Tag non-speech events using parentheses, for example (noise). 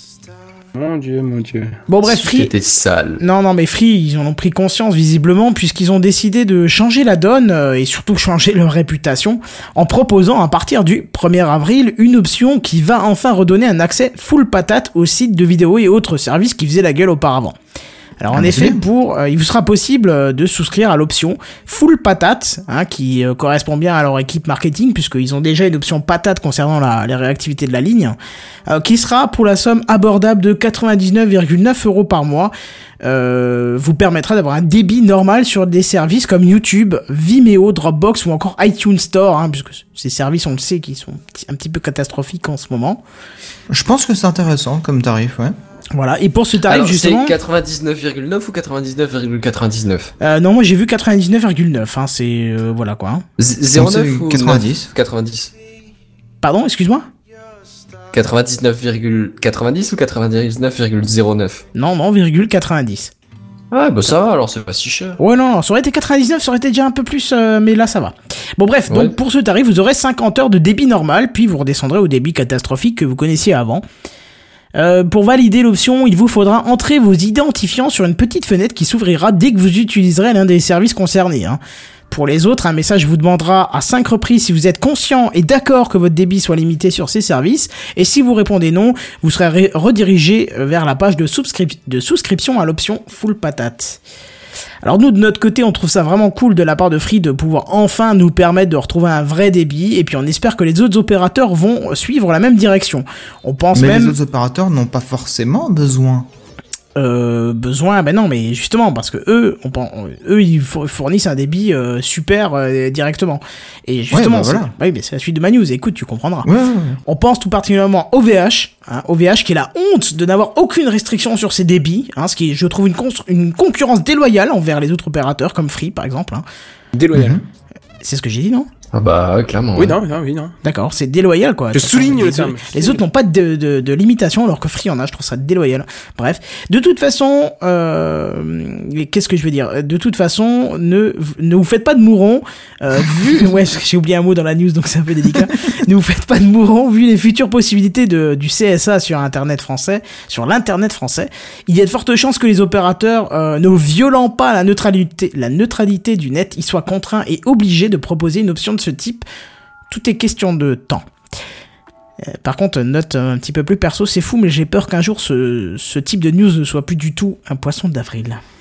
Mon dieu, mon dieu. Bon bref, Free. C'était sale. Non, non, mais Free, ils en ont pris conscience visiblement puisqu'ils ont décidé de changer la donne euh, et surtout changer leur réputation en proposant à partir du 1er avril une option qui va enfin redonner un accès full patate aux sites de vidéos et autres services qui faisaient la gueule auparavant. Alors en Ah, mais effet, c'est bien. pour, euh, il vous sera possible euh, de souscrire à l'option full patate, hein, qui euh, correspond bien à leur équipe marketing, puisqu'ils ont déjà une option patate concernant la, les réactivités de la ligne, euh, qui sera pour la somme abordable de 99,9 euros par mois, euh, vous permettra d'avoir un débit normal sur des services comme YouTube, Vimeo, Dropbox ou encore iTunes Store, hein, puisque ces services, on le sait, qui sont un petit peu catastrophiques en ce moment. Je pense que c'est intéressant comme tarif, ouais. Voilà, et pour ce tarif Alors, c'est justement... 99,9 ou 99,99 Euh, non, moi j'ai vu 99,9, hein, c'est... euh, voilà quoi. hein. Z- Donc, c'est 09 ou 90. 9 90 Pardon, excuse-moi? 99,90 ou 99,09 Non, non, virgule 90. Ah bah ça va alors c'est pas si cher. Ouais, non, non, ça aurait été 99, ça aurait été déjà un peu plus, euh, mais là ça va. Bon, bref, Ouais. donc pour ce tarif, vous aurez 50 heures de débit normal, puis vous redescendrez au débit catastrophique que vous connaissiez avant. Euh, pour valider l'option, il vous faudra entrer vos identifiants sur une petite fenêtre qui s'ouvrira dès que vous utiliserez l'un des services concernés. hein. Pour les autres, un message vous demandera à 5 reprises si vous êtes conscient et d'accord que votre débit soit limité sur ces services, et si vous répondez non, vous serez redirigé vers la page de souscription à l'option Full Patate. Alors nous de notre côté on trouve ça vraiment cool de la part de Free de pouvoir enfin nous permettre de retrouver un vrai débit et puis on espère que les autres opérateurs vont suivre la même direction. On pense Mais même les autres opérateurs n'ont pas forcément besoin. Euh, besoin, ben non, mais justement parce que eux, on, pen- eux, ils four- fournissent un débit euh, super euh, directement. Et justement, bah c'est- voilà. oui, mais c'est la suite de ma news. Écoute, tu comprendras. Ouais, ouais, ouais. On pense tout particulièrement au VH, hein, au VH qui est la honte de n'avoir aucune restriction sur ses débits, hein, ce qui est, je trouve, une, constru- une concurrence déloyale envers les autres opérateurs comme Free par exemple. hein. Déloyal. Mhm. C'est ce que j'ai dit, non? Ah bah clairement. Oui, ouais. non, non, oui, non. D'accord, c'est déloyal quoi. Je souligne les, le terme. Les autres n'ont pas de, de, de limitation alors que Free en a, je trouve ça déloyal. Bref, de toute façon, euh, qu'est-ce que je veux dire? De toute façon, ne, ne vous faites pas de mourons. Euh, (laughs) vu, ouais, j'ai oublié un mot dans la news donc c'est un peu délicat. (laughs) ne vous faites pas de mourons vu les futures possibilités de, du CSA sur Internet français, sur l'internet français. Il y a de fortes chances que les opérateurs, euh, ne violant pas la neutralité, la neutralité du net, ils soient contraints et obligés de proposer une option de ce type. Tout est question de temps. Euh, Par contre, note un petit peu plus perso, c'est fou, mais j'ai peur qu'un jour ce, ce type de news ne soit plus du tout un poisson d'avril.